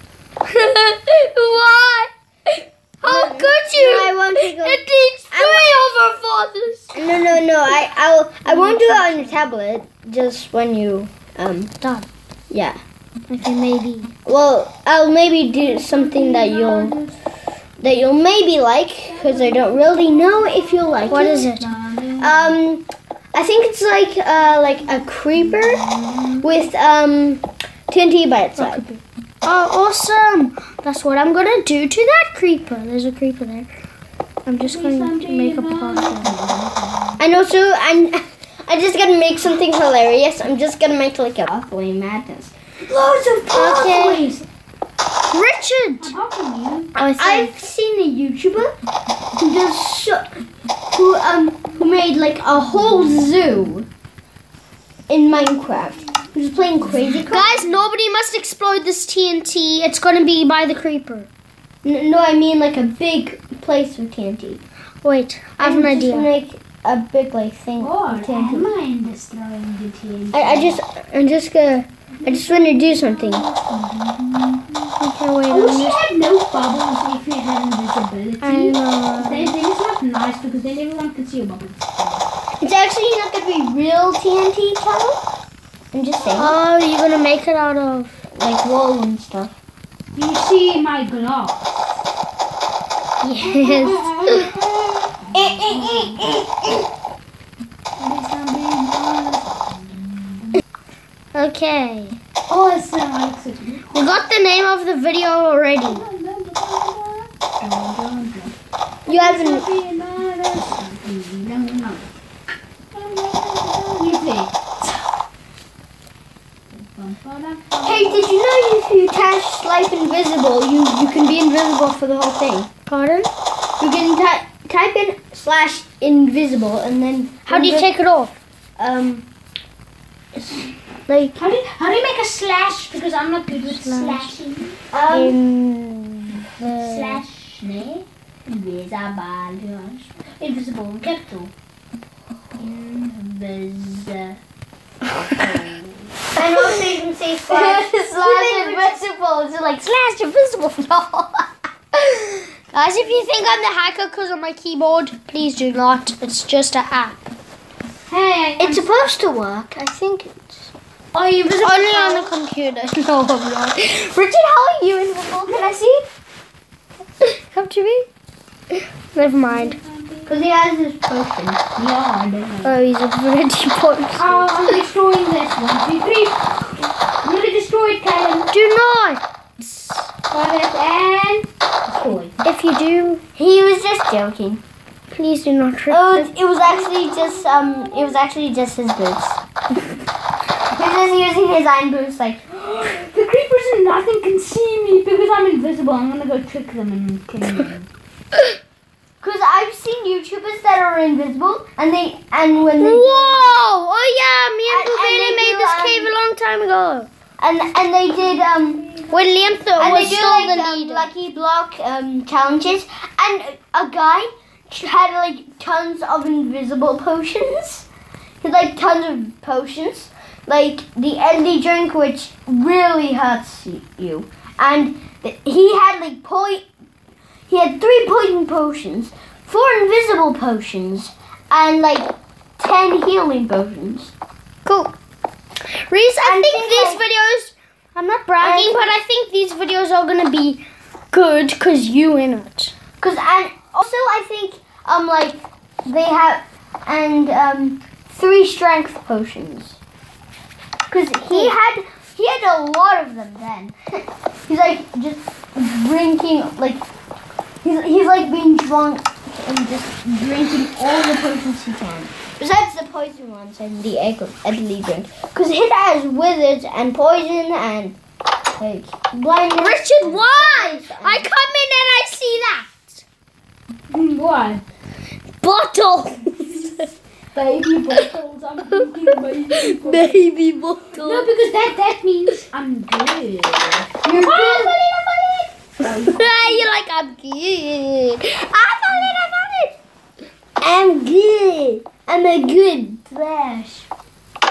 Why? How could you? No, I won't take. A, It needs three of our fathers. no, no, no. I, I will. I won't do it on your tablet. Just when you, um, Done. yeah. Okay, maybe. Well, I'll maybe do something that you'll, that you'll maybe like, because I don't really know if you'll like What it. is it? Um, I think it's like uh like a creeper with um TNT by its side. Oh, awesome! That's what I'm gonna do to that creeper. There's a creeper there. I'm just going to make a potion. And also, I'm I'm just gonna make something hilarious. I'm just gonna make like a pathway madness. Loads of Okay. Richard! How can you? I think. I've seen a YouTuber who does sh- who um who made like a whole zoo in Minecraft. Who's playing Crazy Craft? Guys, nobody must explode this TNT. It's gonna be by the creeper. N- no, I mean like a big place with TNT. Wait, I have I'm an just idea. Make a big like thing Or with TNT. am I destroying the TNT? I, I just I'm just gonna I just want to do something. Okay, wait. I wish I'm you just, had no bubbles if you had invisibility. I know. They, then it's not nice because then everyone can see your bubbles. It's actually not gonna be real TNT, Kelly. I'm just saying, Oh, you're gonna make it out of. like wool and stuff. You see my glass. Yes. At least I'm being honest. Okay. Oh, awesome, We got the name of the video already. Oh, you haven't. Hey, did you know if you touch life invisible, you you can be invisible for the whole thing. Pardon? You can ty- type in slash invisible and then How do you take it off? um like How do, you, how do you make a slash? Because I'm not good with Slash. slashing. um In the Slash. Ne? Invisible. Invisible in capital. Invisible. and also you can say slash slash invisible. Is it like slash invisible? No. Guys, if you think I'm the hacker because of my keyboard, please do not. It's just an app. Hey, It's supposed to work. I think it's. oh, you was Only on the computer. No, I'm not. Richard, how are you invisible? Can I see? Come to me. Never mind. Because he has his potion. Yeah, I don't know. Oh, he's already points. Oh, I'm destroying this. One, two, three. I'm gonna destroy it, Karen. Do not. Got it and destroy. If you do, He was just joking. please do not trick Oh, me. it it was actually just um, it was actually just his boots. he was just using his iron boots, like. The creepers and nothing can see me because I'm invisible. I'm gonna go trick them and kill them. Cause I've seen YouTubers that are invisible, and they and when they Whoa! Oh yeah, me and And- they made do, this um, cave a long time ago. and and they did um When Liam thought and was they do still like the um, leader. lucky block um challenges, and a guy had like tons of invisible potions. He had like tons of potions, like the Endy drink, which really hurts you, and he had like point. He had three poison potions, four invisible potions, and like ten healing potions. Cool. Reese, I I think, think these videos. I'm not bragging, I- but I think these videos are gonna be good because you in it. Cause and also I think um like they have and um three strength potions. Cause he had he had a lot of them then. he's like just drinking like he's he's like being drunk and just drinking all the potions he can. Besides the poison ones and the egg deadly drink. Cause it has wizards and poison and like blindness. Richard, why? I come in and I see that What? bottle. Baby bottles. I'm thinking baby bottles. Baby bottle. No, because that that means I'm good. You're good. You're like I'm good. I found it. I found it. I'm good. I'm a good flash.